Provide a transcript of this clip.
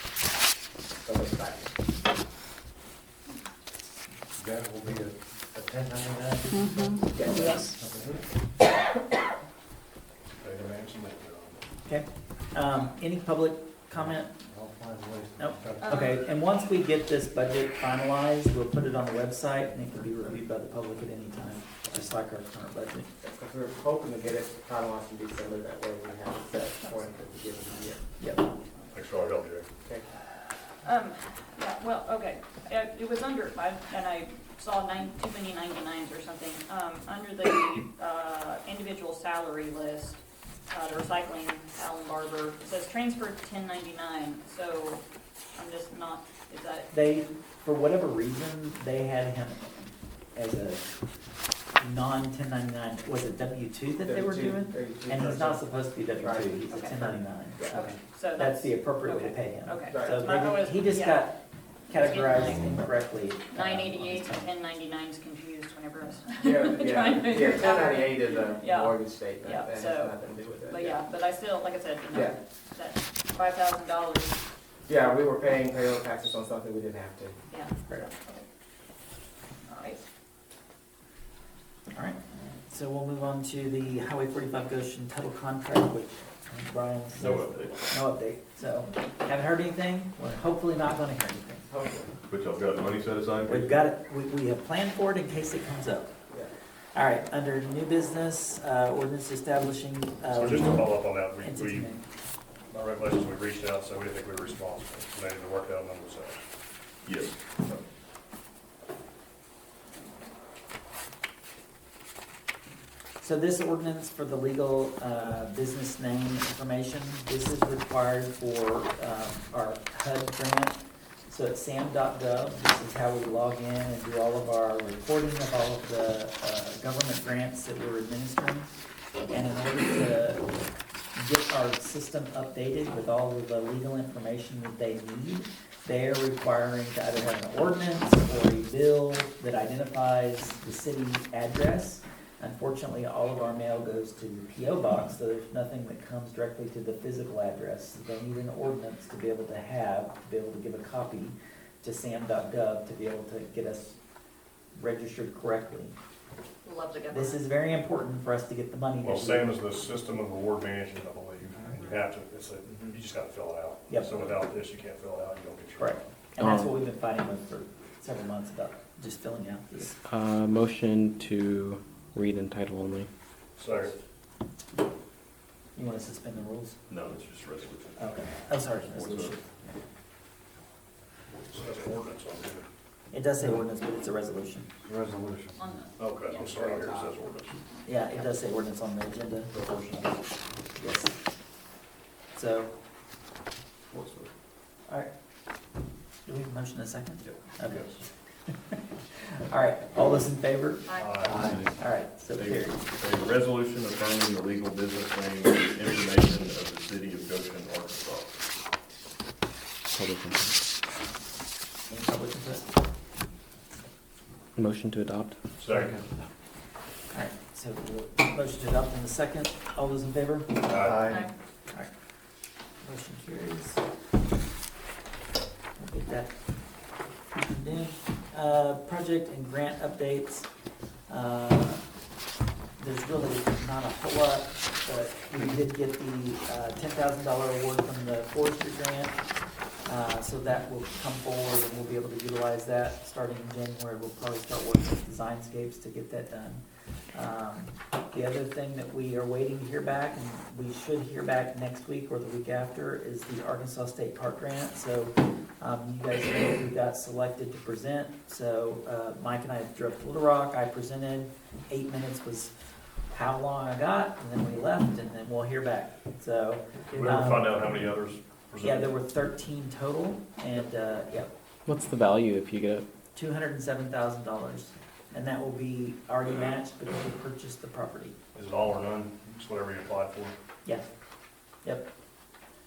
So it's back. That will be a, a ten ninety-nine. Yes. Better mention that they're Okay, um, any public on. comment? I'll find ways. to- Nope. Okay, and once we get this budget finalized, we'll put it on the website and it can be reviewed by the public at any time, just like our current budget. Because we're hoping to get it finalized in December, that way we have it set for the beginning of the year. Yep. Thanks for all your help, Jerry. Okay? Um, yeah, well, okay, it, it was under, I, and I saw nine, too many ninety-nines or something. Um, under the, uh, individual salary list, uh, the recycling, Alan Barber, it says transfer ten ninety-nine, so I'm just not, is that, They, for whatever reason, they had him as a non-ten ninety-nine, was it W two that they were 32 doing? 32 And he's not percent. supposed to be W two, he's a ten ninety-nine. okay, so That's that's, the appropriate way to okay, pay him. okay. Right. So My- I was- maybe he just yeah. got categorized incorrectly. uh, on his Nine eighty-eight time. and ten ninety-nine's confused whenever I was Yeah, trying to yeah, figure yeah, it ten out. ninety-eight is a Yeah. mortgage statement, Yeah, that has so- nothing to do with it. But yeah, but I still, like I said, you Yeah. know, that five thousand dollars, Yeah, we were paying payroll taxes on something we didn't have to. yeah. Right. All right. All right, so we'll move on to the Highway forty-five Goshen title contract, which um, Brian says. No update, No update, so haven't heard anything, we're hopefully not gonna hear anything. Hopefully, but y'all got money set aside? We've got it, we, we have planned for it in case it comes up. yeah. All right, under new business, uh, ordinance establishing, uh. So just to follow up on that, we, entity we, name. our regulations, we reached out, so we didn't think we were responsible, so they need to work out numbers out. Yes. So this ordinance for the legal, uh, business name information, this is required for, um, our HUD grant. So at sam.gov, this is how we log in and do all of our reporting of all of the, uh, government grants that we're administering. And in order to get our system updated with all of the legal information that they need, they are requiring to either have an ordinance or a bill that identifies the city address. Unfortunately, all of our mail goes to the PO box, so there's nothing that comes directly to the physical address. They need an ordinance to be able to have, to be able to give a copy to sam.gov to be able to get us registered correctly. Love the government. This is very important for us to get the money. Well, that we- same as the system of reward management, I believe, and you have to, it's a, you just gotta fill it out. Yep. So without this, you can't fill it out, you don't get your. Correct. And that's what we've been fighting with for several months about, just filling out this. Uh, motion to read in title only. So, You want to suspend the rules? No, it's just resolution. Okay. Oh, sorry. Resolution. so that's an ordinance on here. It does say ordinance, but it's a resolution. Resolution. On the- Okay, I'm sorry, here it says ordinance. Yeah, it does say ordinance on the agenda. Yes. So, all right. Do we have a motion in a second? Okay. Yes. All right, all those in favor? Aye. All right, so A carried. a resolution affirming the legal business name and information of the city of Goshen, Arkansas. Public input. Any public input? Motion to adopt. Second. All right, so we'll- motion to adopt in a second. All those in favor? Um, Aye. Aye. Motion carries. We'll get that. Then, uh, project and grant updates. Uh, There's really not a whole lot, but we did get the, uh, ten thousand dollar award from the forestry grant. Uh, so that will come forward and we'll be able to utilize that starting in January. We'll probably start working with Designscapes to get that done. Um, the other thing that we are waiting to hear back, and we should hear back next week or the week after, is the Arkansas State Park Grant. So, um, you guys know who got selected to present. So, uh, Mike and I drove to Little Rock, I presented, eight minutes was how long I got, and then we left, and then we'll hear back. So, We ever find out how many others yeah, there presented? were thirteen total, and, uh, yeah, What's the value if you get it? two hundred and seven thousand dollars. And that will be already matched because we purchased the property. Is it all or none? It's whatever you applied for. Yeah, yep.